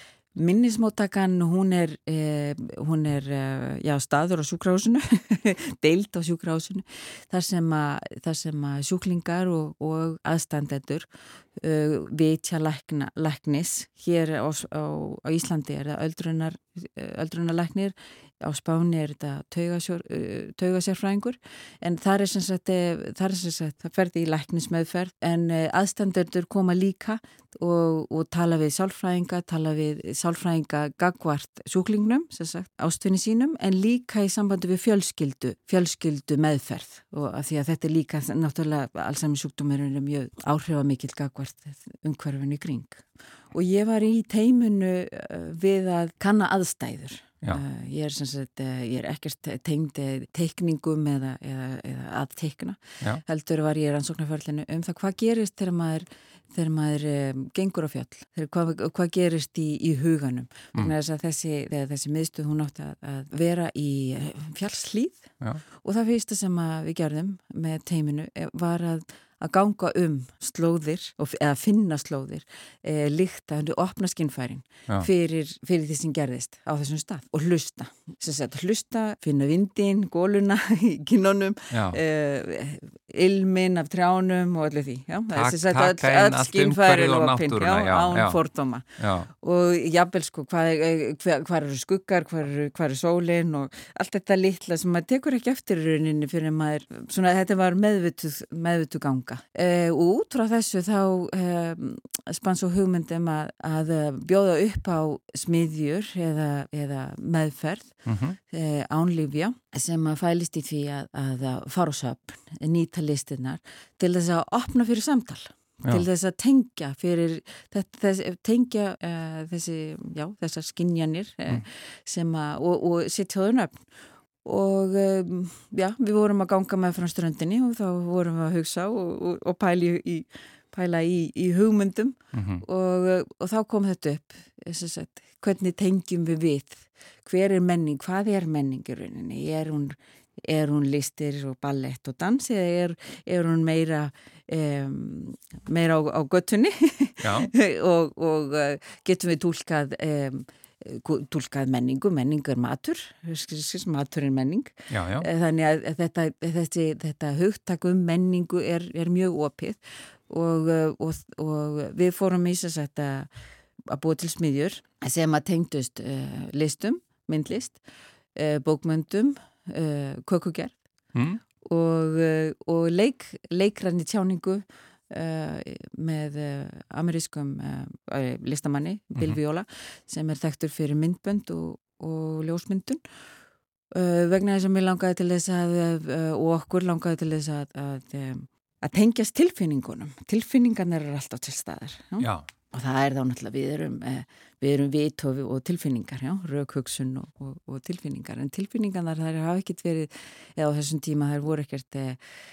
Minnismóttakan, hún er, eh, hún er eh, já, staður á sjúkrahúsinu, deild á sjúkrahúsinu, þar sem að, þar sem að sjúklingar og, og aðstandendur uh, vitja lækna, læknis. Hér á, á, á Íslandi er það öldrunar, öldrunarlæknir, á Spáni er þetta uh, taugasjárfræðingur, en það eh, það er sem sagt, það ferði í læknismeðferð, en uh, aðstandendur koma líka og, og tala við sálfræðinga, tala við sálfræðinga gagvart sjúklingnum, sem sagt, ástfinni sínum, en líka í sambandi við fjölskyldu, fjölskyldu meðferð og að því að þetta er líka, náttúrulega, allsami sjúkdómur er mjög áhrifamikil gagvart umhverfinu í kring. Og ég var í teimunu uh, við að kanna aðstæður. Uh, ég er sagt, uh, ég er ekkert tengd eh, teikningum eða, eða, eða að teikna. Já. Heldur var ég í rannsóknarförlinu um það hvað gerist þegar maður, þegar maður um, gengur á fjall, þegar, hvað, hvað gerist í, í huganum. Mm. Þessi, þessi miðstuð hún átti að, að vera í fjallslíð Já. og það fyrsta sem við gerðum með teiminu var að að ganga um slóðir og, eða finna slóðir e, líkta, hendur opna skinnfærin fyrir, fyrir því sem gerðist á þessum stað og hlusta. Sagt, hlusta, finna vindin, góluna í kinnunum Já. uh, ilmin af trjánum og allir því. Skynfærin umhverfið og náttúruna, já, án já. fordóma. Já, og jafnvel sko hvað, er- hver, hvar eru skuggar, hvar, eru- hvar er sólin og allt þetta litla sem maður tekur ekki eftir rauninni fyrir maður, svona þetta var meðvituð, meðvituð ganga e, og út frá þessu þá e, spann svo hugmyndum að, að eh, bjóða upp á smiðjur eða, eða meðferð mhm, eh, ánlifja sem að fælist í því að, að fara á söpn, nýta listinnar til þess að opna fyrir samtal Já. til þess að tengja fyrir þetta, þess, tengja uh, þessi, já, þessar skinjanir uh, sem að, og, og sitt hjóðu nöfn og um, já, við vorum að ganga með frá ströndinni og þá vorum við að hugsa og, og, og pæli í, pæla í, í hugmyndum. Mhm, og, uh, og þá kom þetta upp sagt, hvernig tengjum við við? Hver er menning, hvað er menning í rauninni, er hún er hún listir og ballett og dans eða er, er hún meira um, meira á, á göttunni og, og uh, getum við tólkað um, tólkað menningu, menning er matur matur er menning. Já, já, Eh, Þannig að þetta, þetta, þetta hugtak um menningu er, er mjög opið og, uh, og, og við fórum í þess að, að búa til smiðjur sem að tengdust uh, listum, myndlist, uh, bókmöndum, uh, kökugerð mm, og, og leik, leikræni tjáningu með uh, amerískum uh, listamanni, Bill Mhm. Viola, sem er þekktur fyrir myndbönd og, og ljósmyndun. Vegna þess að mér langaði til þess að og okkur langaði til þess að að, að tengjast tilfinningunum. Tilfinningarnir eru alltaf til staðar og það er þá náttúrulega við erum eh, við erum vit og, og tilfinningar raukhugsun og, og, og tilfinningar. En tilfinningarnar þær hafa ekkert verið eða á þessum tíma þær voru ekkert eh,